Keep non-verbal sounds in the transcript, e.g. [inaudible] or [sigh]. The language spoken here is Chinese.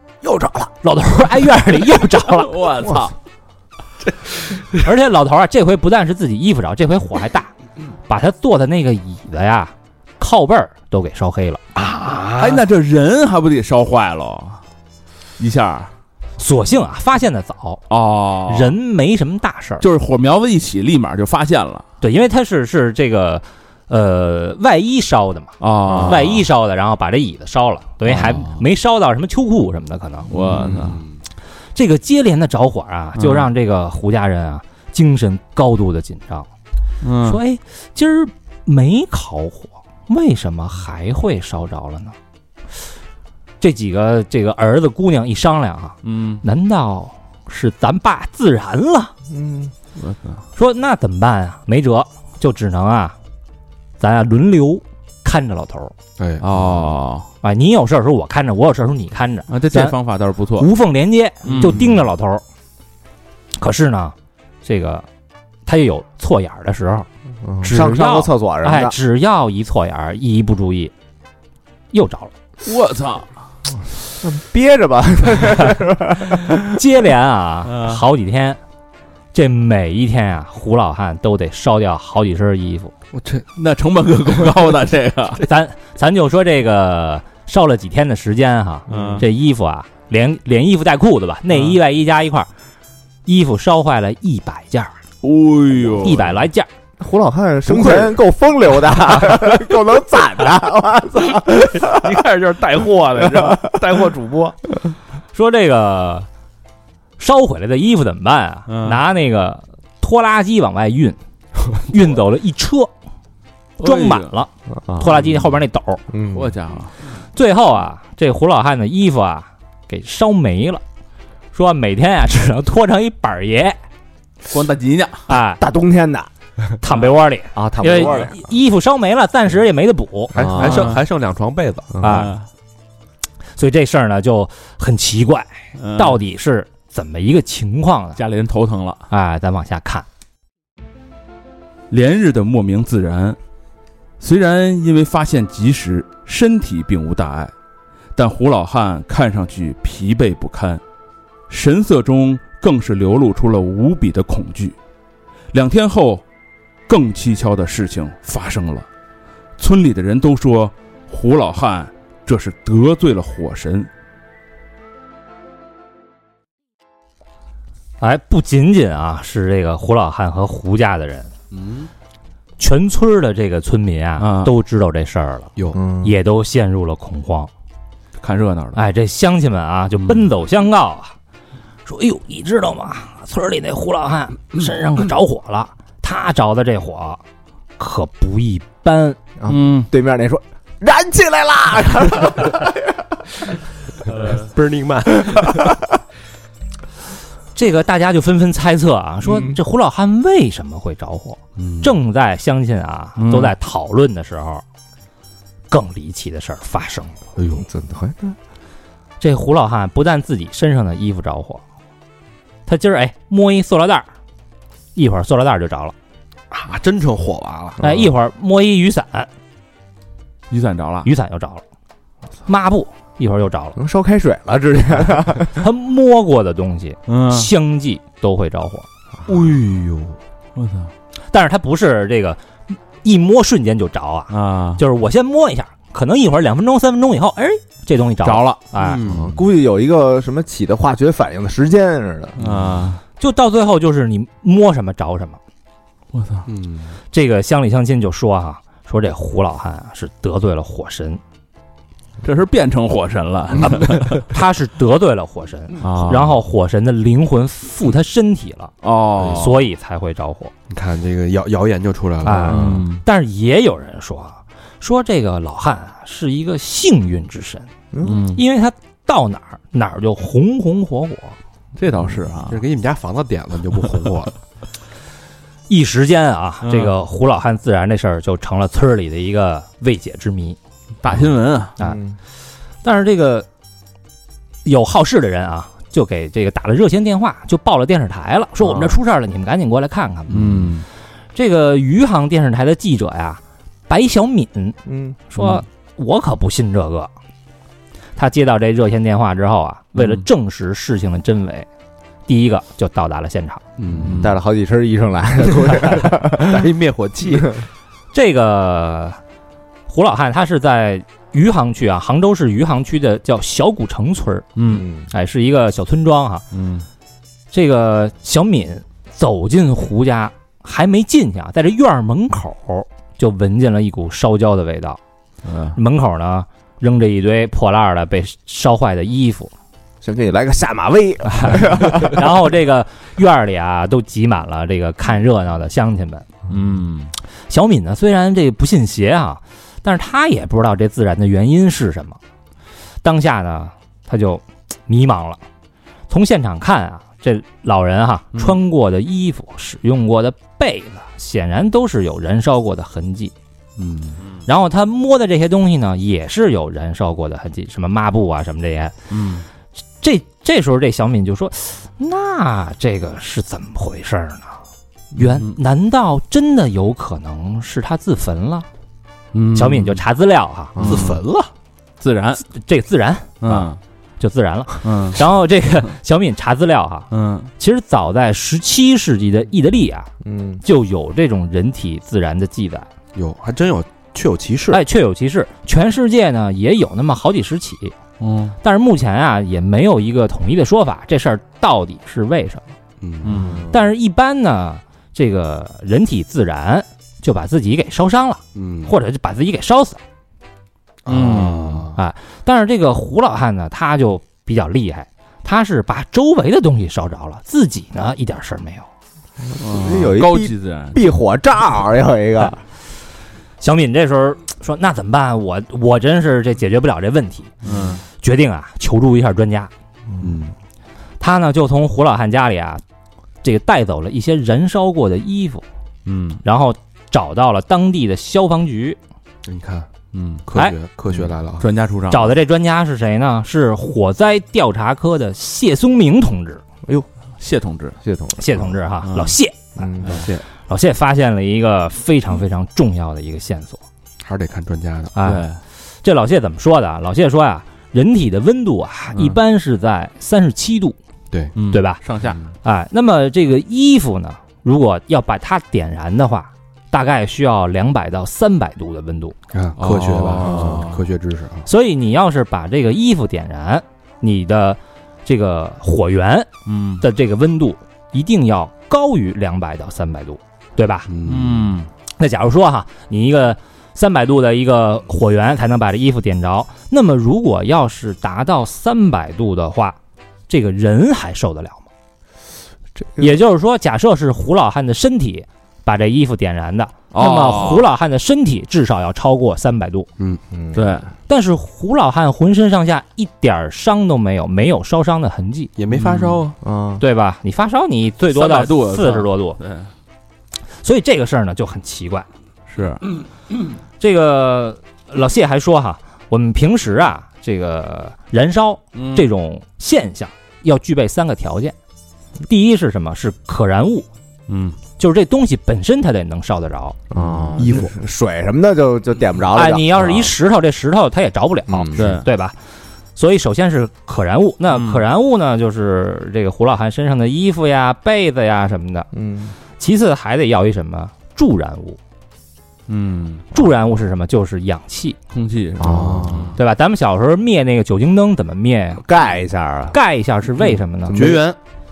又着了，老 [laughs] 头儿挨院儿里又着了，我操，而且老头儿啊，这回不但是自己衣服着，这回火还大，把他坐的那个椅子呀、靠背儿都给烧黑了。哎，那这人还不得烧坏喽？一下所幸啊，发现的早，哦，人没什么大事儿。就是火苗子一起，立马就发现了，对，因为他是是这个呃外衣烧的嘛，啊，外衣烧的，然后把这椅子烧了，等于还哦没烧到什么秋裤什么的，可能嗯我操，嗯这个接连的着火啊，就让这个胡家人啊精神高度的紧张，嗯说哎，今儿没烤火，为什么还会烧着了呢？这几个这个儿子姑娘一商量啊，嗯，难道是咱爸自燃了？嗯，我操，说那怎么办啊？没辙，就只能啊，咱啊轮流看着老头儿哎，哦，啊，你有事儿的时候我看着，我有事儿的时候你看着，啊，这这咱方法倒是不错，无缝连接，嗯就盯着老头儿。可是呢，这个他也有错眼儿的时候，嗯只上上要过厕所什么哎，的，只要一错眼儿，一不注意，又 [laughs] 着了。嗯我操，憋着吧，接连啊，嗯好几天，这每一天啊，胡老汉都得烧掉好几身衣服。 [laughs] 我这那成本可够高的这个，咱咱就说这个烧了几天的时间哈，嗯这衣服啊，连连衣服带裤子吧，内衣外衣加一块儿，衣服烧坏了一百件儿，嗯哎呦一百来件儿。胡老汉生不愧前够风流 [laughs] 的，够能攒的，一开始就是哎带 [laughs] 货的，你知道吗？带货主播， [laughs] 说这个烧毁了的衣服怎么办啊？嗯拿那个拖拉机往外 [laughs] 运，运走了一车，哎装满了、拖拉机后边那斗儿。嗯，我家伙，最后啊，这胡老汉的衣服啊给烧没了，说每天啊只能拖成一板儿 [laughs] 爷，光大吉呢，哎，大冬天的躺被窝里。啊，躺因为被窝里，衣服烧没了，暂时也没得补还还啊剩还剩两床被子，嗯啊，所以这事儿呢就很奇怪，嗯到底是怎么一个情况呢？家里人头疼了。哎，咱往下看，连日的莫名自燃，虽然因为发现及时，身体并无大碍，但胡老汉看上去疲惫不堪，神色中更是流露出了无比的恐惧。两天后，更蹊跷的事情发生了，村里的人都说胡老汉这是得罪了火神。哎，不仅仅啊是这个胡老汉和胡家的人，嗯，全村儿的这个村民啊啊都知道这事儿了，有嗯嗯也都陷入了恐慌。看热闹的，哎，这乡亲们啊就奔走相告啊，说：“哎呦，你知道吗？村儿里那胡老汉身上可着火了，他着的这火可不一般。”啊嗯，对面那说燃起来啦， Burning Man，这个大家就纷纷猜测啊，说嗯这胡老汉为什么会着火？正在乡亲啊嗯都在讨论的时候，更离奇的事儿发生了。哎呦，真的还这胡老汉不但自己身上的衣服着火，他今儿哎摸一塑料袋儿，一会儿塑料袋儿就着了，啊，真成火娃啊了，哎一会儿摸一雨伞，雨伞着了，雨伞又着了，抹布一会儿又着了， [laughs] 能烧开水了，直接他摸过的东西嗯，相继都会着火，哎呦，我操但是他不是这个一摸瞬间就着啊，啊，就是我先摸一下，可能一会儿两分钟、三分钟以后，哎，这东西着了，着了哎，嗯估计有一个什么起的化学反应的时间似的，嗯啊，就到最后就是你摸什么着什么。我操，嗯，这个乡里乡亲就说哈、说这胡老汉啊是得罪了火神，这是变成火神了， [laughs] 他是得罪了火神，啊然后火神的灵魂附他身体了，哦，所以才会着火。你看这个谣谣言就出来了哎啊，嗯但是也有人说啊，说这个老汉啊是一个幸运之神，嗯，因为他到哪儿哪儿就红红火火。这倒是啊这，是给你们家房子点了，你就不红火 [laughs] 了，一时间啊，嗯这个胡老汉自燃这事儿就成了村儿里的一个未解之谜。大新闻啊，哎嗯但是这个有好事的人啊，就给这个打了热线电话，就报了电视台了，说我们这出事儿了，你们赶紧过来看看吧。哦嗯，这个余杭电视台的记者呀，白小敏嗯，说：“我可不信这个。”他接到这热线电话之后啊，为了嗯证实事情的真伪，第一个就到达了现场。嗯，带了好几身衣裳 [laughs] 来，出去带一灭火器，嗯这个胡老汉他是在余杭区啊，杭州市余杭区的叫小古城村儿，嗯嗯哎，是一个小村庄哈、嗯这个小敏走进胡家还没进去啊，在这院儿门口就闻见了一股烧焦的味道。嗯，门口呢扔着一堆破烂儿的被烧坏的衣服，先给你来个下马威，然后这个院儿里啊都挤满了这个看热闹的乡亲们。嗯，小敏呢，虽然这不信邪啊，但是她也不知道这自燃的原因是什么。当下呢，她就嘖迷茫了。从现场看啊，这老人哈、嗯穿过的衣服、使用过的被子，显然都是有燃烧过的痕迹。嗯然后他摸的这些东西呢，也是有燃烧过的痕迹，什么抹布啊，什么这些。嗯，这这时候，这小敏就说：“那这个是怎么回事儿呢？原嗯难道真的有可能是他自焚了？”嗯小敏就查资料哈，自焚了，自然，这个自然嗯就自然了。嗯然后这个小敏查资料哈，嗯其实早在十七世纪的意大利啊，嗯，就有这种人体自燃的记载，有还真有确有其事，哎，确有其事。全世界呢也有那么好几十起，嗯但是目前啊也没有一个统一的说法，这事儿到底是为什么？嗯嗯但是，一般呢，这个人体自燃就把自己给烧伤了，嗯或者就把自己给烧死了。啊但是这个胡老汉呢，他就比较厉害，他是把周围的东西烧着了，自己呢一点事儿没有。这有一高避级自然，避火罩，有一个，小敏这时候说：“那怎么办？我我真是这解决不了这问题，嗯决定啊求助一下专家。嗯他呢就从胡老汉家里啊，这个带走了一些燃烧过的衣服，嗯然后找到了当地的消防局。你看嗯，科哎学科学来了啊，专家出场，找的这专家是谁呢？是火灾调查科的谢松明同志，谢同志，系统谢同志哈，嗯老谢，嗯，感谢，老谢发现了一个非常非常重要的一个线索还是得看专家的，啊。对，这老谢怎么说的啊？老谢说呀、人体的温度啊，一般是在三十七度，嗯对吧？上下，哎，那么这个衣服呢，如果要把它点燃的话，大概需要两百到三百度的温度。看科学吧哦，科学知识啊，所以你要是把这个衣服点燃，你的这个火源嗯的这个温度一定要高于两百到三百度，对吧？嗯嗯那假如说哈，你一个三百度的一个火源才能把这衣服点着，那么如果要是达到三百度的话，这个人还受得了吗？这个也就是说，假设是胡老汉的身体把这衣服点燃的，哦那么胡老汉的身体至少要超过三百度。嗯，对，但是胡老汉浑身上下一点儿伤都没有，没有烧伤的痕迹，也没发烧啊，嗯，对吧？你发烧你最多到300度四十多度，嗯对，所以这个事儿呢就很奇怪。是，这个老谢还说哈，我们平时啊，这个燃烧嗯这种现象要具备三个条件，第一是什么？是可燃物，嗯就是这东西本身它得能烧得着。啊，衣服水什么的就就点不着了。哎，就你要是一石头，这石头它也着不了，嗯对对吧？所以首先是可燃物，那嗯可燃物呢，就是这个胡老汉身上的衣服呀、被子呀什么的。嗯，其次还得要一什么助燃物，嗯，助燃物是什么？就是氧气，空气是吧哦，对吧？咱们小时候灭那个酒精灯怎么灭呀？盖一下啊，盖一下是为什么呢？绝缘，